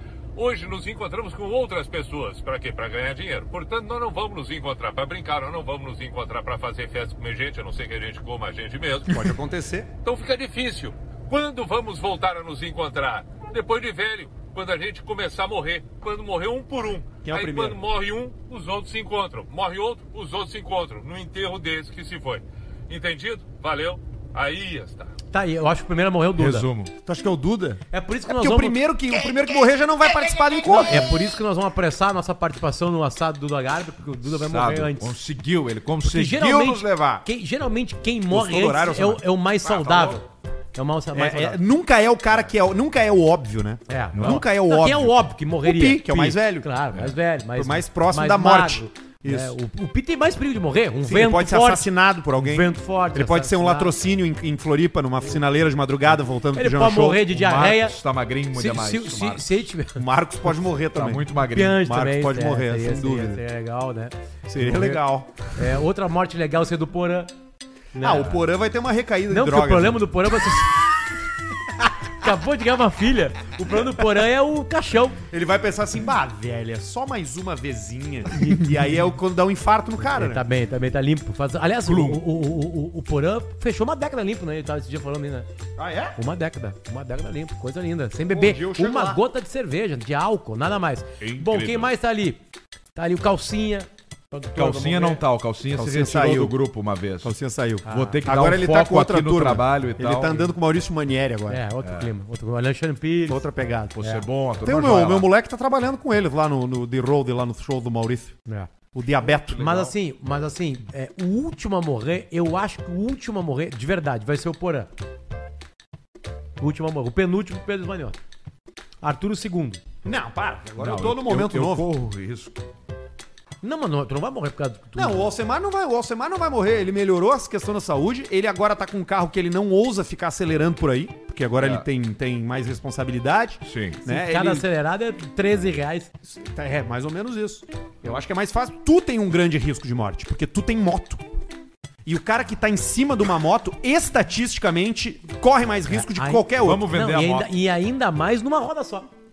Hoje nos encontramos com outras pessoas. Pra quê? Pra ganhar dinheiro. Portanto, nós não vamos nos encontrar pra brincar, nós não vamos nos encontrar pra fazer festa, comer gente, a não ser que a gente coma a gente mesmo. Pode acontecer. Então fica difícil. Quando vamos voltar a nos encontrar? Depois de velho, quando a gente começar a morrer. Quando morrer um por um. Quem é o Aí primeiro? quando morre um, os outros se encontram. Morre outro, os outros se encontram. No enterro desse que se foi. Entendido? Valeu. Aí está. Tá aí, eu acho que o primeiro morreu o Duda. Resumo. Tu acha que é o Duda? É por isso que É nós porque o vamos... primeiro, que, o primeiro que morrer já não vai participar do encontro. É por isso que nós vamos apressar a nossa participação no assado do Duda Garbi, porque o Duda vai morrer Sabe, antes. Conseguiu, ele Que conseguiu geralmente, nos levar. Quem, geralmente quem morre antes do horário, é, o, Samara? é o mais saudável. é o mais, mais É, é, saudável. nunca é o cara que é. o- Nunca é o óbvio, né? É, Nunca é o Não, óbvio. Quem é o óbvio que morreria? O Pi, que é o mais velho. Claro, mais velho. Mais, O mais próximo da morte. magro, Isso. né? o, o Pi tem mais perigo de morrer. Um Sim, vento ele pode ser forte. assassinado por alguém. Vento forte, Ele pode ser um assassinado. latrocínio em, em Floripa, numa sinaleira de madrugada, voltando Ele Jam pode Show. morrer de diarreia. Marcos tá magrinho Se, muito se, demais. se, o se, Marcos. se ele tiver O Marcos pode morrer Tá também. muito magrinho. piante Marcos também. pode é, morrer, seria- sem dúvida. Seria, seria legal, né? Seria Morrer. legal. É, outra morte legal seria do Porã. né? Ah, o Porã vai ter uma recaída Não, de porque o drogas. problema né? do Porã é você... Acabou de ganhar uma filha. O problema do Porã é o caixão. Ele vai pensar assim, bah, velha, só mais uma vezinha. E, e aí é o- quando dá um infarto no cara, Ele né? tá bem, tá bem, tá limpo. Faz- Aliás, o, o, o, o- o Porã fechou uma década limpo, né? Ele tava esse dia falando aí, né? Ah, é? Uma década, uma década limpo, coisa linda. Sem Um beber dia eu chego uma lá. gota de cerveja, de álcool, nada mais. Bom, quem mais tá ali? Tá ali o Calcinha. produtor, Calcinha vamos não ver. tá, o calcinha, se Calcinha retirou saiu. do grupo uma vez. Calcinha saiu. Ah. Vou ter que Agora dar um ele foco tá com outra aqui turma. no trabalho e ele tal. tá andando com o Maurício Manieri agora. É, outro clima, outro clima. Alexandre Pires. Outra pegada. Você é bom, a turma Tem o joia meu, meu lá. moleque tá trabalhando com ele lá no, no The Road, lá no show do Maurício. É. O diabeto. Mas assim, mas assim, é, o último a morrer, eu acho que o último a morrer, de verdade, vai ser o Porã. O último a morrer. O penúltimo, Pedro Esmanhol. Arthur, o segundo. assim- Não, para. Agora Não, eu tô no momento eu, eu novo. corro risco. Não, mano, tu não vai morrer por causa do tu. Não, o Alcemar não vai, o Alcemar não vai morrer. Ele melhorou essa questão da saúde. Ele agora tá com um carro que ele não ousa ficar acelerando por aí, porque agora É. ele tem, tem mais responsabilidade. Sim. Né? Ele- Cada acelerada é 13 reais. Tá, É, mais ou menos isso. Eu acho que é mais fácil. Tu tem um grande risco de morte, porque tu tem moto. E o cara que tá em cima de uma moto, estatisticamente, corre mais risco de Ai, qualquer outro. É, Vamos Não, e, vender a ainda, moto. e ainda mais numa roda só.